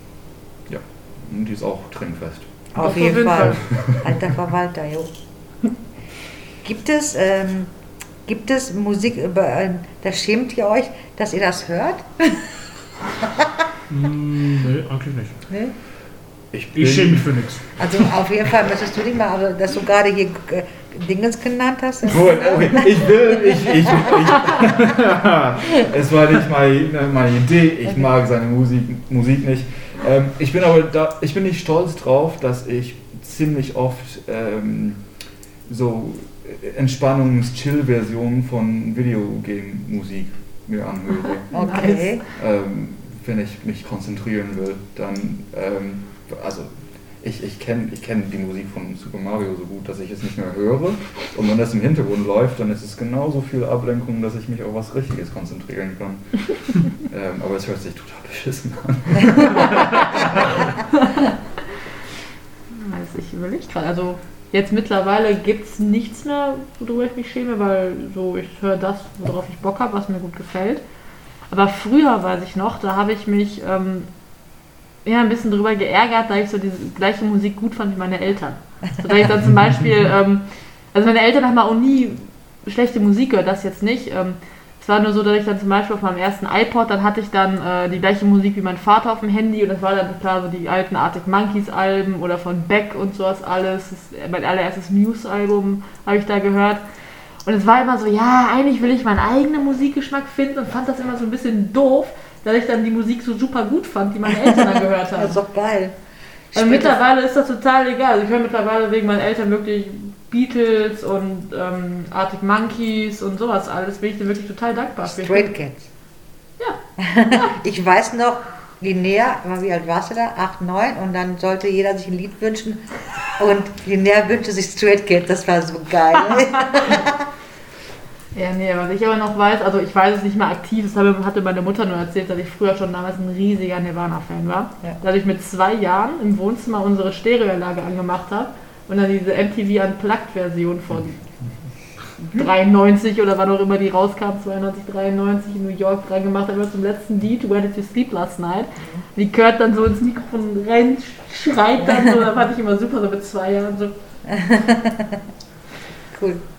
Ja, und die ist auch trinkfest. Auf jeden jeden Fall. Alter Verwalter, jo. Gibt es, ähm, gibt es Musik, über, äh, da schämt ihr euch, dass ihr das hört? Hm, nee, eigentlich nicht. Ne? Ich, Ich schäme mich für nichts. Also auf jeden Fall müsstest du dich mal, also, dass du gerade hier äh, Dingens genannt hast. das- Gut, okay. Ich will, ich, ich, ich, es war nicht meine, meine Idee, ich mag seine Musik, Musik nicht. Ähm, ich bin aber da, ich bin nicht stolz drauf, dass ich ziemlich oft ähm, so Entspannungs-Chill-Versionen von Videogame-Musik mir anhöre. Okay. ähm, wenn ich mich konzentrieren will, dann, ähm, also ich, ich kenne ich kenn die Musik von Super Mario so gut, dass ich es nicht mehr höre. Und wenn das im Hintergrund läuft, dann ist es genauso viel Ablenkung, dass ich mich auf was Richtiges konzentrieren kann. ähm, aber es hört sich total beschissen an. Also ich überlege gerade. Also jetzt mittlerweile gibt es nichts mehr, worüber ich mich schäme, weil so ich höre das, worauf ich Bock habe, was mir gut gefällt. Aber früher weiß ich noch, da habe ich mich ähm, ja, ein bisschen drüber geärgert, da ich so diese gleiche Musik gut fand wie meine Eltern. So, da ich dann zum Beispiel, ähm, also meine Eltern haben auch nie schlechte Musik gehört, das jetzt nicht. Ähm, es war nur so, dass ich dann zum Beispiel auf meinem ersten iPod, dann hatte ich dann äh, die gleiche Musik wie mein Vater auf dem Handy und das war dann klar so die alten Arctic Monkeys Alben oder von Beck und sowas alles. Das, mein allererstes Muse-Album habe ich da gehört. Und es war immer so, ja, eigentlich will ich meinen eigenen Musikgeschmack finden und fand das immer so ein bisschen doof, dass ich dann die Musik so super gut fand, die meine Eltern dann gehört haben. Das ist doch geil. Spielt mittlerweile ist das total egal. Also ich höre mittlerweile wegen meinen Eltern wirklich Beatles und ähm, Arctic Monkeys und sowas alles. Bin ich dir wirklich total dankbar für. Straight Cats. Ja. Ich weiß noch, Linnea, wie alt warst du da? 8, 9 und dann sollte jeder sich ein Lied wünschen und Linnea wünschte sich Straight Cat, das war so geil. Ja, nee, was ich aber noch weiß, also ich weiß es nicht mehr aktiv, das hatte meine Mutter nur erzählt, dass ich früher schon damals ein riesiger Nirvana-Fan war. Ja. Dass ich mit zwei Jahren im Wohnzimmer unsere Stereoanlage angemacht habe und dann diese MTV Unplugged-Version von 93 oder wann auch immer die rauskam, 92, 93 in New York dran gemacht habe, zum letzten Lied, Where Did You Sleep Last Night? Die Kurt dann so ins Mikrofon rein, schreit dann so, da fand ich immer super, so mit zwei Jahren so. cool.